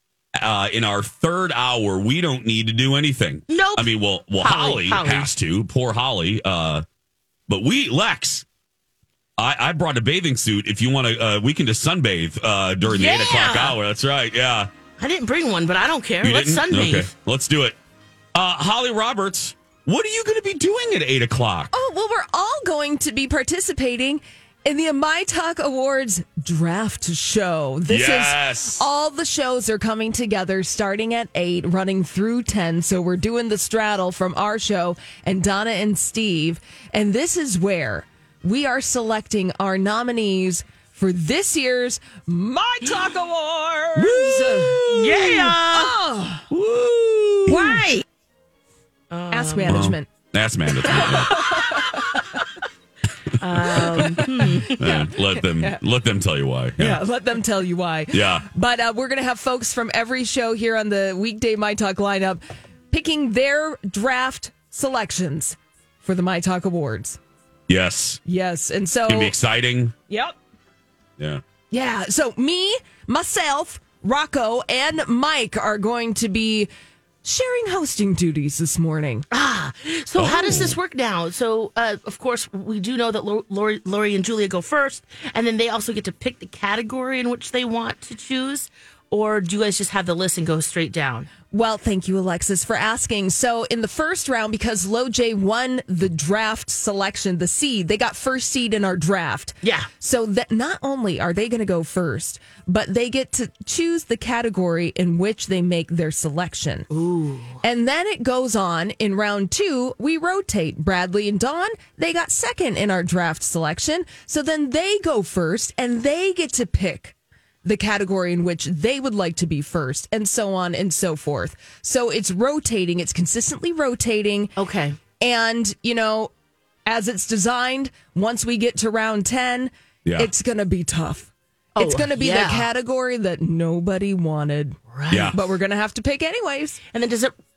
uh, in our third hour, we don't need to do anything. Nope. I mean, well, well, Holly, Holly, Holly. has to. Poor Holly. Uh, but we, Lex, I, I brought a bathing suit. If you want to, uh, we can just sunbathe uh, during the Yeah. eight o'clock hour. That's right. Yeah. I didn't bring one, but I don't care. You Let's didn't? sunbathe. Okay. Let's do it. Uh, Holly Roberts, what are you going to be doing at eight o'clock? Oh, well, we're all going to be participating in the My Talk Awards draft show. This Yes. is all the shows are coming together starting at 8, running through 10. So we're doing the straddle from our show and Donna and Steve. And this is where we are selecting our nominees for this year's My Talk Awards. Yeah. Oh, Woo. Why? ask management. Um, That's mandatory. Yeah, let them let them tell you why. Yeah, let them tell you why. Yeah. But uh, we're going to have folks from every show here on the weekday My Talk lineup picking their draft selections for the My Talk Awards. Yes. Yes. And so, It's gonna be exciting. Oh. yep. Yeah. Yeah. So, me, myself, Rocco, and Mike are going to be sharing hosting duties this morning. So how Oh. does this work now? So uh, of course we do know that Lo- Lori, Lori and Julia go first, and then they also get to pick the category in which they want to choose. or do you guys just have the list and go straight down? Well, thank you, Alexis, for asking. So, in the first round, because Low J won the draft selection, the seed, they got first seed in our draft. Yeah. So that not only are they going to go first, but they get to choose the category in which they make their selection. Ooh. And then it goes on in round two. We rotate Bradley and Dawn. They got second in our draft selection. So then they go first and they get to pick the category in which they would like to be first and so on and so forth. So it's rotating, it's consistently rotating. Okay. And, you know, as it's designed, once we get to round 10, Yeah. it's going to be tough. it's Oh, going to be yeah. the category that nobody wanted. Right. Yeah. But we're going to have to pick anyways. And then does it